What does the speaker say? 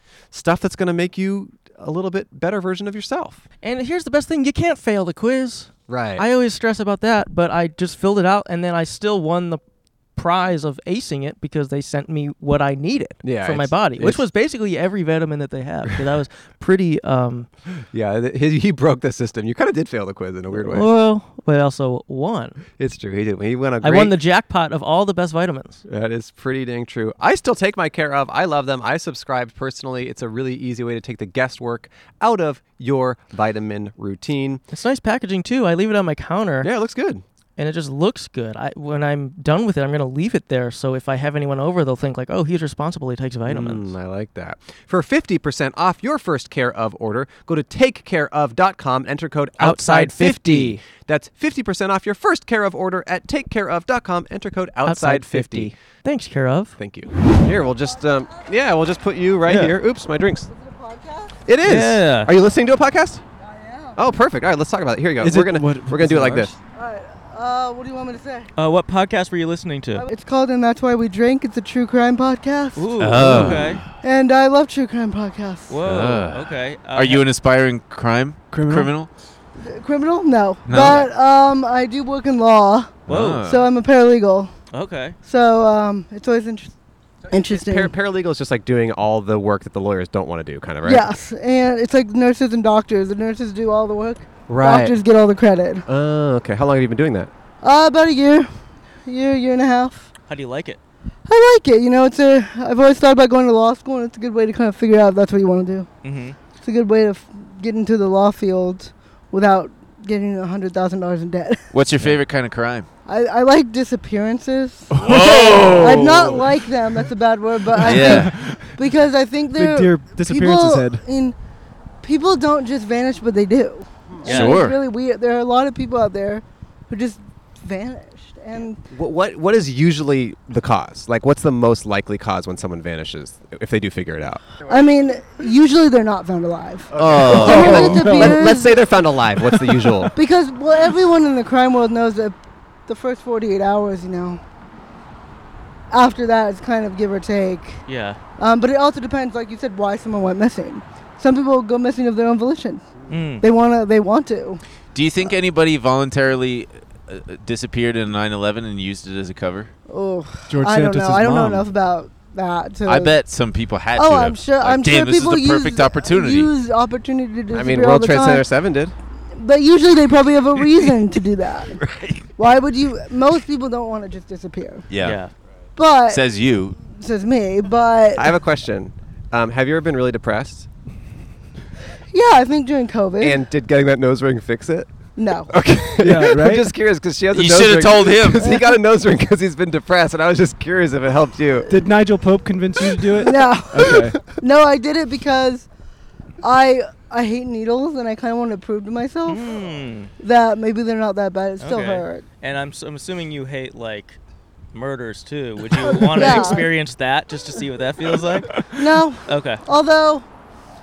stuff that's going to make you a little bit better version of yourself. And here's the best thing you can't fail the quiz. Right. I always stress about that, but I just filled it out and then I still won the prize of acing it because they sent me what I needed Yeah, for my it's- body, it's- which was basically every vitamin that they have. Because I was pretty, um, yeah, th- he, he broke the system. You kind of did fail the quiz in a weird way. well, but also won. it's true. He did. He went a I great won the jackpot of all the best vitamins. That is pretty dang true. I still take my care of. I love them. I subscribe personally. It's a really easy way to take the guesswork out of your vitamin routine. It's nice packaging too. I leave it on my counter. Yeah, it looks good. and it just looks good. I when I'm done with it, I'm gonna leave it there. So if I have anyone over, they'll think like, oh, he's responsible. He takes vitamins. Mm, I like that. For 50% off your first care of order, go to takecareof.com, enter code outside50. Outside50. That's 50% off your first care of order at takecareof.com, enter code outside50. Thanks, care of. Thank you. Here, we'll just, um, yeah, we'll just put you right Yeah. here. Oops, my drinks. It is. Yeah. Are you listening to a podcast? Oh, perfect. All right, let's talk about it. Here you go. Is we're it- gonna what- we're gonna is do it it like ours? this. Alright, uh, what do you want me to say? Uh, what podcast were you listening to? It's called And That's Why We Drink. It's a true crime podcast. Ooh, uh. Oh. okay. And I love true crime podcasts. Whoa, Uh. okay. Uh, Are you an aspiring crime Criminal? Criminal? No. No. But um, I do work in law, Whoa. Ah. so I'm a paralegal. Okay. So um, it's always inter- interesting. Par- paralegal is just like doing all the work that the lawyers don't want to do, kind of, right? Yes, and it's like nurses and doctors. The nurses do all the work. Right. Doctors get all the credit. Oh, okay. How long have you been doing that? Uh, about a year, year, year and a half. How do you like it? I like it. You know, it's a. I've always thought about going to law school, and it's a good way to kind of figure out if that's what you want to do. Mm-hmm. It's a good way to f- get into the law field without getting a hundred thousand dollars in debt. What's your favorite kind of crime? I, I like disappearances. I not like them. That's a bad word, but I think because I think Big they're deer disappearance people his head. in people don't just vanish, but they do. Yeah. And Sure. It's really weird. There are a lot of people out there who just vanished, and What, what what is usually the cause? Like, what's the most likely cause when someone vanishes if they do figure it out? I mean, usually they're not found alive. Oh, Someone with the Let, beard- let's say they're found alive. What's the usual? Because well, everyone in the crime world knows that the first 48 hours, you know, after that it's kind of give or take. Yeah. Um, but it also depends, like you said, why someone went missing. Some people go missing of their own volition. Mm. They wanna, they want to. Do you think anybody voluntarily uh, uh, disappeared in 9/11 and used it as a cover? Oh, George I don't know. Santos's I don't know mom. enough about that. To I bet some people had Oh, to. I'm have, sure. like, I'm Damn, sure this is people the perfect use, opportunity. Use opportunity to disappear I mean, all World the Trade time. Center Seven did. But usually they probably have a reason to do that. Why would you? Most people don't want to just disappear. yeah. Yeah. But says, Says you. me. But I have a question. Um, have you ever been really depressed? yeah, I think during COVID. And did getting that nose ring fix it? no. Okay. Yeah, I'm right? just curious because she has a You nose shoulda ring. told him. 'Cause he got a nose ring because he's been depressed, and I was just curious if it helped you. Did Nigel Pope convince you to do it? No. Okay. No, I did it because I I hate needles and I kind of want to prove to myself Hmm. Mm. that maybe they're not that bad. It still Okay. hurt. And I'm, s- I'm assuming you hate like murders too. Would you want to Yeah. experience that just to see what that feels like? No. Okay. Although